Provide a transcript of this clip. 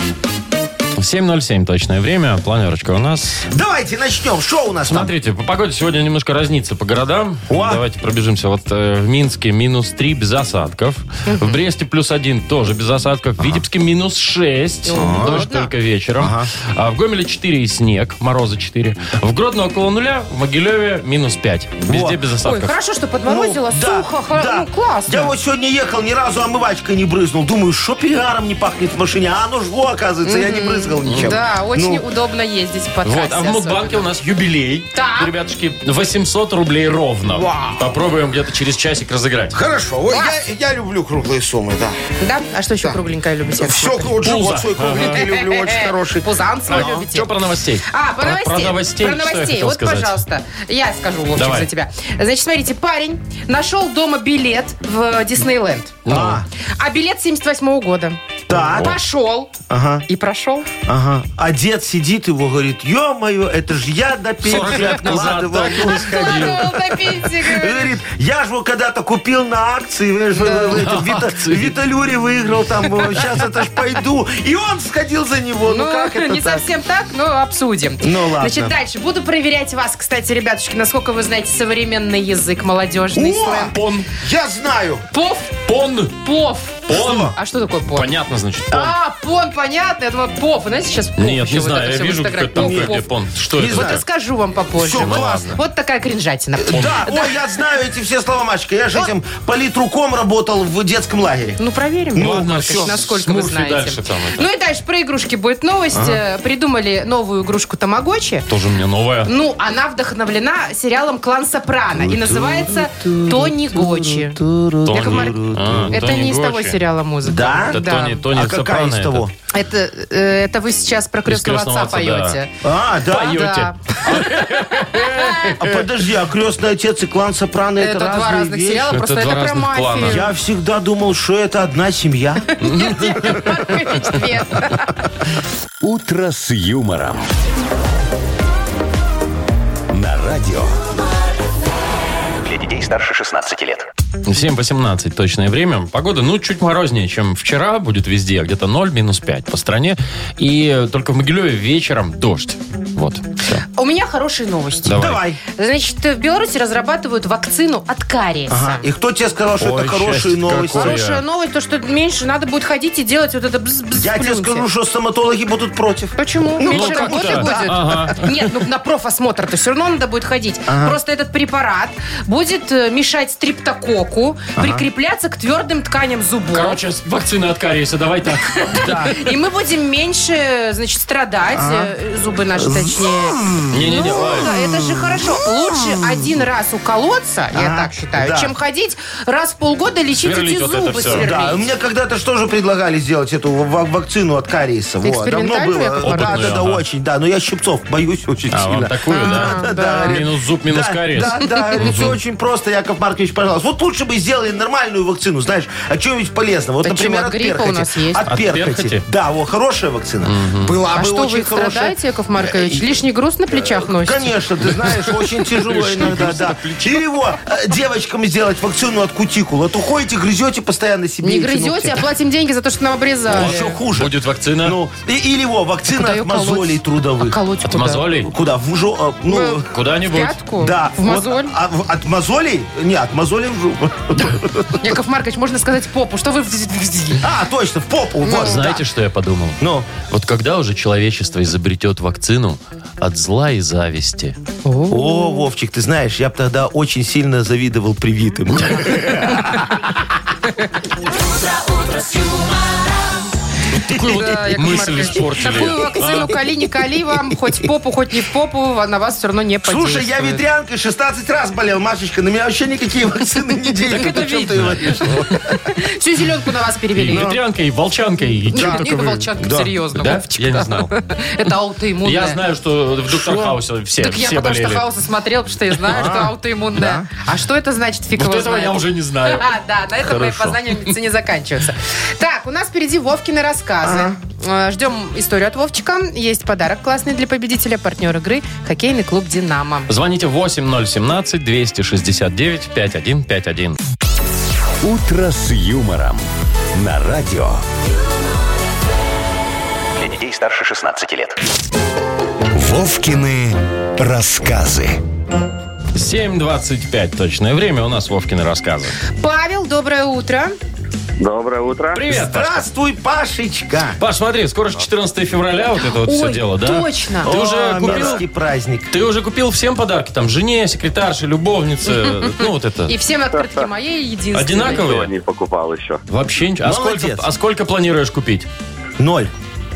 7.07 точное время, планерочка у нас. Давайте начнем. Что у нас там? Смотрите, по погоде сегодня немножко разнится по городам. О! Давайте пробежимся. Вот э, в Минске минус 3 без осадков. В Бресте плюс 1 тоже без осадков. В Витебске минус 6. Дождь только вечером. А в Гомеле 4 и снег. Мороза 4. В Гродно около нуля. В Могилеве минус 5. Везде Во. без Ой, осадков. хорошо, что Ну, подморозило, да, сухо, хо- да. ну классно. Я вот сегодня ехал, ни разу омывачкой не брызнул. Думаю, что перегаром не пахнет в машине. А оно ж во, оказывается, я не брызгал ничем. Да, очень Ну, удобно ездить по трассе. Вот, а в Мудбанке у нас юбилей. Так. Ребятушки, 800 рублей ровно. Вау. Попробуем где-то через часик разыграть. Хорошо, Ой, я, я люблю круглые суммы, да. особенно. Да? А что еще кругленькое любите? Все вот Пузо. живот свой кругленький люблю, очень хороший. Пузан свой любите. Что про новостей? А, про, Про новостей, новостей. Про что я новостей. хотел вот, сказать. пожалуйста. Я скажу, в общем, Давай. за тебя. Значит, смотрите, парень нашел дома билет в Диснейленд. А, А билет 78 года. так, Пошел ага, и прошел. ага. А дед сидит его, говорит, ё-моё, это ж я до пенсии лет назад откладывал. так и не сходил. Подумал, напиться, говорит. Говорит, я же его когда-то купил на акции, я ж в этом Вита- Виталюре выиграл там, сейчас это ж пойду. И он сходил за него. Ну, Ну, как это не так? совсем так, но обсудим. Ну, ладно. Значит, дальше. Буду проверять вас, кстати, ребятушки, насколько вы знаете современный язык, молодежный О! сленг. Пон. Я знаю. Пов, Пон. пов. Пон. А что такое пов? Понятно, значит, пон. А, пон, понятно. Я думала, пов. Вы знаете, сейчас пов Нет, еще не вот это знаю, я всё в вижу, Инстаграме. какой там Пов, пов. какой-то пон. Что Не это? Вот знаю. расскажу вам попозже. Всё, Вот- классно. Вот такая кринжатина. Да, ой, я знаю эти все слова, Машечка. Я же этим политруком работал в детском лагере. Ну, проверим. Ну, Яков ладно, Маркович, всё, насколько вы смурфи знаете. дальше там это. Ну и дальше про игрушки будет новость. Э, Придумали новую игрушку Тамагочи. Тоже мне новая. Ну, она вдохновлена сериалом «Клан Сопрано» и называется «Тони Гочи». Яков Марк- А, Это Тони не из Гочи. того сериала музыка. Да? Это Тони, Тони А какая Сопрано из это. того? Это, э, это вы сейчас про крестного отца «Крестного отца», поете. А, да. Поёте. Да. А подожди, а крестный отец и клан Сопрано это, Это два разные разных вещи? сериала, Это просто два это про разных мафию. клана. Я всегда думал, что это одна семья. Нет, Яков Маркович, нет. «Утро с юмором». На радио. Для детей старше 16 лет. 7.18 точное время. Погода, ну, чуть морознее, чем вчера. Будет везде а где-то 0, минус 5 по стране. И э, только в Могилеве вечером дождь. Вот, все. У меня хорошие новости. Давай. Давай. Значит, в Беларуси разрабатывают вакцину от кариеса. Ага. И кто тебе сказал, что Ой, это хорошие счастье новости? какое. Хорошая новость, то, что меньше надо будет ходить и делать вот это бз-бз Я тебе плюньте. скажу, что стоматологи будут против. Почему? меньше как работы так? будет? Ну, Ага. Нет, ну на профосмотр-то все равно надо будет ходить. Просто этот препарат будет э, мешать стриптококу прикрепляться к твердым тканям зубов. Короче, с- вакцина от кариеса, давай так. И мы будем меньше, значит, страдать, э, зубы наши точнее. Не-не-не, Ну, Вась. да, это же хорошо. Лучше один раз уколоться, я А, так считаю, да. чем ходить раз в полгода лечить Сверлить эти вот это зубы всё. сверлить. Да, мне когда-то же тоже предлагали сделать эту ва- вакцину от кариеса. Вот, давно Экспериментальную, было. Яков Да, да, Маркович? да, Опытную, очень, да. Но я щипцов боюсь очень А, сильно. вам такую, да? Да, да, Минус зуб, минус да, кариес. Да, да, все очень просто, Яков Маркович, пожалуйста. Вот лучше бы сделали нормальную вакцину, знаешь, от чего-нибудь полезного. Вот, Да А чего, например, от от гриппа перхоти. у нас есть. От От перхоти? перхоти. Да, вот хорошая вакцина. Была А бы что вы очень хорошая. страдаете, Яков Маркович? Лишний груз на плечах Э, носите? Конечно, ты знаешь, очень тяжело иногда, да. Или вот э, девочкам сделать вакцину от кутикул. От уходите, грызете постоянно себе. Не эти ногти. грызете, а платим деньги за то, что нам обрезали. Еще А хуже. Будет вакцина? Ну, и- или во, вакцина Куда её от мозолей колоть? трудовых. А колоть От куда? мозолей? Куда? В жо... э, Ну, В Куда-нибудь? пятку? да. В Вот, мозоль? а в- от мозолей? Не, от мозолей в жопу. Яков Маркович, можно сказать попу. Что вы... А, точно, в Ну, попу. вот, Знаете, что я подумал? Ну. Вот когда уже человечество изобретет вакцину от зла и зависти? О, Вовчик, ты знаешь, я бы тогда очень сильно завидовал Ну, привитым. Такую вот Да, Яков мысль Маркович. Такую испортили. А. вакцину кали, не кали вам, хоть в попу, хоть не в попу, а на вас все равно не подействует. Слушай, я ветрянкой 16 раз болел, Машечка, на меня вообще никакие вакцины не Так действуют. это О чем ты видно. говоришь? Всю зеленку на вас И перевели. ветрянкой, и волчанкой. и чем Да, только Ника вы- Волчанка, Да. серьезно, Да? Вовчик. Я не знал. Это аутоиммунная. Я знаю, что в Доктор Хаусе все, Так я все потому что болели. хаоса смотрел, потому что я знаю, что аутоиммунная. А что это значит, фиг Вот его этого знает. я уже не знаю. А, да, на этом мои познания в медицине заканчиваются. Так, у нас впереди Вовкины рассказы. Э, Ждем историю от Вовчика. Есть подарок классный для победителя, партнер игры, хоккейный клуб «Динамо». Звоните 8017-269-5151. «Утро с юмором» на радио. Для детей старше 16 лет. Вовкины рассказы. 7.25 точное время. У нас Вовкины рассказы. Павел, доброе утро. Доброе утро. Привет, Паш. Здравствуй, Пашечка. Паш, смотри, скоро же 14 февраля вот это вот все Ой, дело, да? точно. Ты уже О, мерзкий купил... праздник. Ты уже купил всем подарки? Там жене, секретарше, любовнице, ну вот это. И всем открытки моей единственной. Ничего Одинаковые? не покупал еще. Вообще ничего. А Молодец. сколько, а сколько планируешь купить? Ноль.